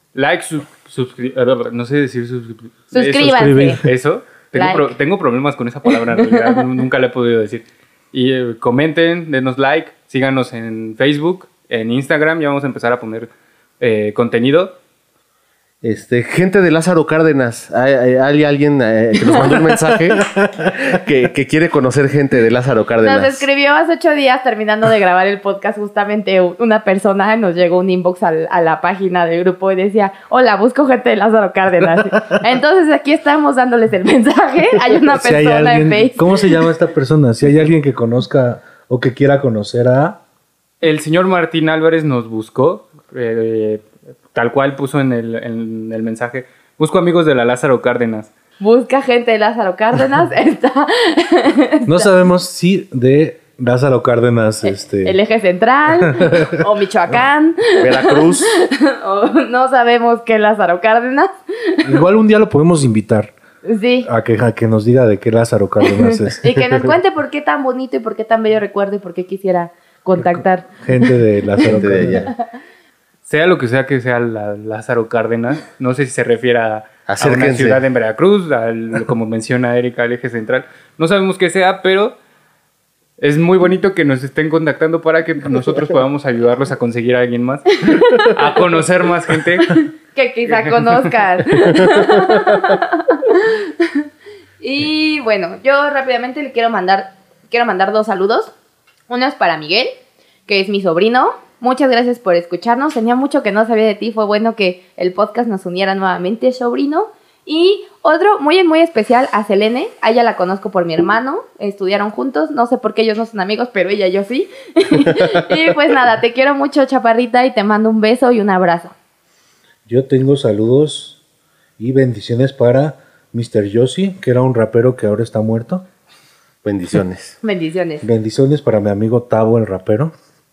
Like, sub, suscri- eh, no sé decir suscri- Suscríbanse. eh, Eso. Tengo, Like. pro- tengo problemas con esa palabra, en realidad, nu- nunca la he podido decir. Y eh, comenten, denos like, síganos en Facebook, en Instagram, ya vamos a empezar a poner eh, contenido. Este, gente de Lázaro Cárdenas, hay, hay- hay alguien eh, que nos mandó un mensaje que, que quiere conocer gente de Lázaro Cárdenas. Nos escribió hace ocho días terminando de grabar el podcast justamente u- una persona nos llegó un inbox al- a la página del grupo y decía, hola, busco gente de Lázaro Cárdenas. Entonces aquí estamos dándoles el mensaje. Hay una Si hay persona en alguien- Facebook. ¿Cómo se llama esta persona? Si hay alguien que conozca o que quiera conocer a... El señor Martín Álvarez nos buscó, eh, tal cual puso en el, en el mensaje, busco amigos de la Lázaro Cárdenas. Busca gente de Lázaro Cárdenas. Está Eh, No sabemos si de Lázaro Cárdenas, este... el eje central o Michoacán. Veracruz. o no sabemos qué Lázaro Cárdenas. Igual un día lo podemos invitar Sí. a que, a que nos diga de qué Lázaro Cárdenas es. Y que nos cuente por qué tan bonito y por qué tan bello recuerdo y por qué quisiera contactar. Gente de Lázaro Gente de Cárdenas. sea lo que sea que sea la- Lázaro Cárdenas, no sé si se refiere a, a una Acérquense. ciudad en Veracruz, al- como menciona Erika, al eje central. No sabemos qué sea, pero es muy bonito que nos estén contactando para que nosotros podamos ayudarlos a conseguir a alguien más, a conocer más gente. que quizá conozcas. y bueno, yo rápidamente le quiero mandar, quiero mandar dos saludos. Uno es para Miguel, que es mi sobrino. Muchas gracias por escucharnos. Tenía mucho que no sabía de ti. Fue bueno que el podcast nos uniera nuevamente, sobrino. Y otro muy, muy especial a Selene. A ella la conozco por mi hermano. Estudiaron juntos. No sé por qué ellos no son amigos, pero ella y yo sí. y pues nada, te quiero mucho, chaparrita, y te mando un beso y un abrazo. Yo tengo saludos y bendiciones para Mr. Yossi, que era un rapero que ahora está muerto. Bendiciones. Bendiciones. Bendiciones para mi amigo Tavo, el rapero.